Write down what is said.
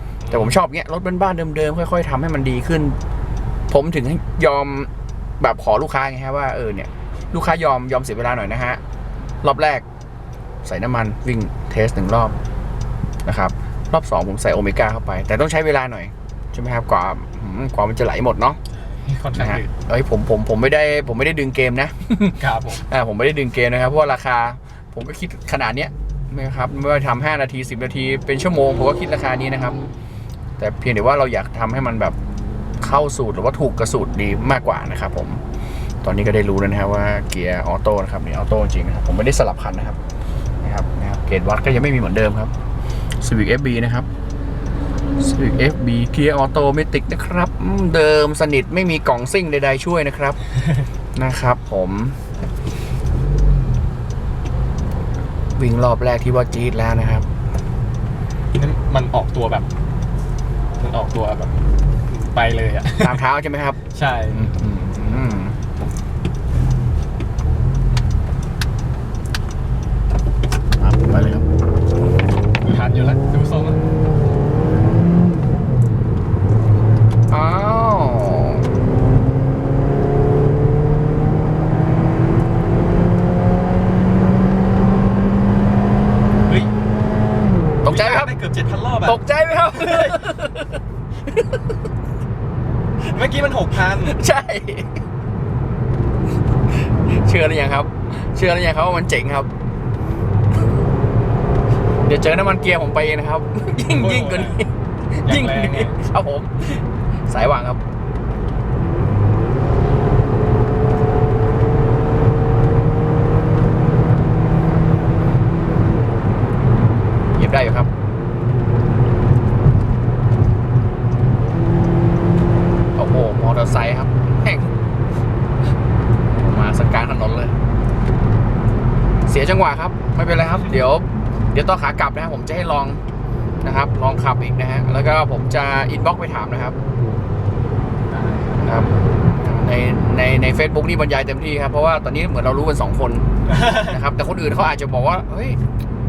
แต่ผมชอบเงี้ยรถบ้านๆเดิมๆค่อย ๆทำให้มันดีขึ้น ผมถึงให้ยอมแบบขอลูกค้าไงฮะว่าเออเนี่ยลูกค้ายอมยอมเสียเวลาหน่อยนะฮะรอบแรก ใส่น้ำมันวิ่งเทสหนึ่งรอบนะครับ รอบสองผมใส่โอเมก้าเข้าไป แต่ต้องใช้เวลาหน่อยใช่ไหมครับกว่าอืมกว่ามันจะไหลหมดเนาะค่อนข้างนะฮะดื้อเอ้ยผมผมผมไม่ได้ผมไม่ได้ดึงเกมนะครับผมอ่าผมไม่ได้ดึงเกมนะครับเพราะว่าราคา ผมก็คิดขนาดเนี้ยนะครับไม่ว่าทำห้านาทีสิบนาทีเป็นชั่วโมงผมก็คิดราคานี้นะครับ แต่เพียงแต่ว่าเราอยากทำให้มันแบบเข้าสูตรหรือว่าถูกกระสูตรดีมากกว่านะครับผม ตอนนี้ก็ได้รู้แล้วนะครับว่าเกียร์ออโต้นะครับนี่ออโต้จริงนะครับผมไม่ได้สลับคันนะครับนะครับนะครับเกจวัดก็ยังไม่มีเหมือนเดิมครับ Civic FB นะครับ Civic FB เกียร์ออโตเมติกนะครับ เดิมสนิทไม่มีกล่องซิ่งใดๆช่วยนะครับนะครับ ผมวิ่งรอบแรกที่ว่าจี๊ดแล้วนะครับนั่นมันออกตัวแบบ มันออกตัวแบบ ไปเลยอะ ตามเท้าใช่ไหมครับ ใช่ อืมอืมอืมอะไปเลยครับ ทันอยู่แล้ว ดูทรงแล้ว อ้าว เฮ้ย ตกใจไหมครับ ได้เกือบเจ็ดพันรอบอะ ตกใจไหมครับ เมื่อกี้มันหกพันใช่ เชื่อหรือยังครับ เชื่อหรือยังครับว่ามันเจ๋งครับ เดี๋ยวเจอน้ำมันเกียร์ผมไปเองนะครับ ยิ่งยิ่งกว่านี้อยิ่ย่างงกแรว่างนี้อะครับผม สายวางครับ เหยียบได้อยู่ครับ โอ้โห มอเตอร์ไซค์ครับแม่งมาสักกลางถนนเลย เสียจังหวะครับ ไม่เป็นไรครับ เดี๋ยว เดี๋ยวตอนขากลับนะครับผมจะให้ลองนะครับ ลองขับอีกนะฮะแล้วก็ผมจะอินบ็อกไปถามนะครับนะครับในในในใน Facebook นี่บรรยายเต็มที่ครับ เพราะว่าตอนนี้เหมือนเรารู้กันสองคนนะครับ แต่คนอื่นเขาอาจจะบอกว่าเฮ้ย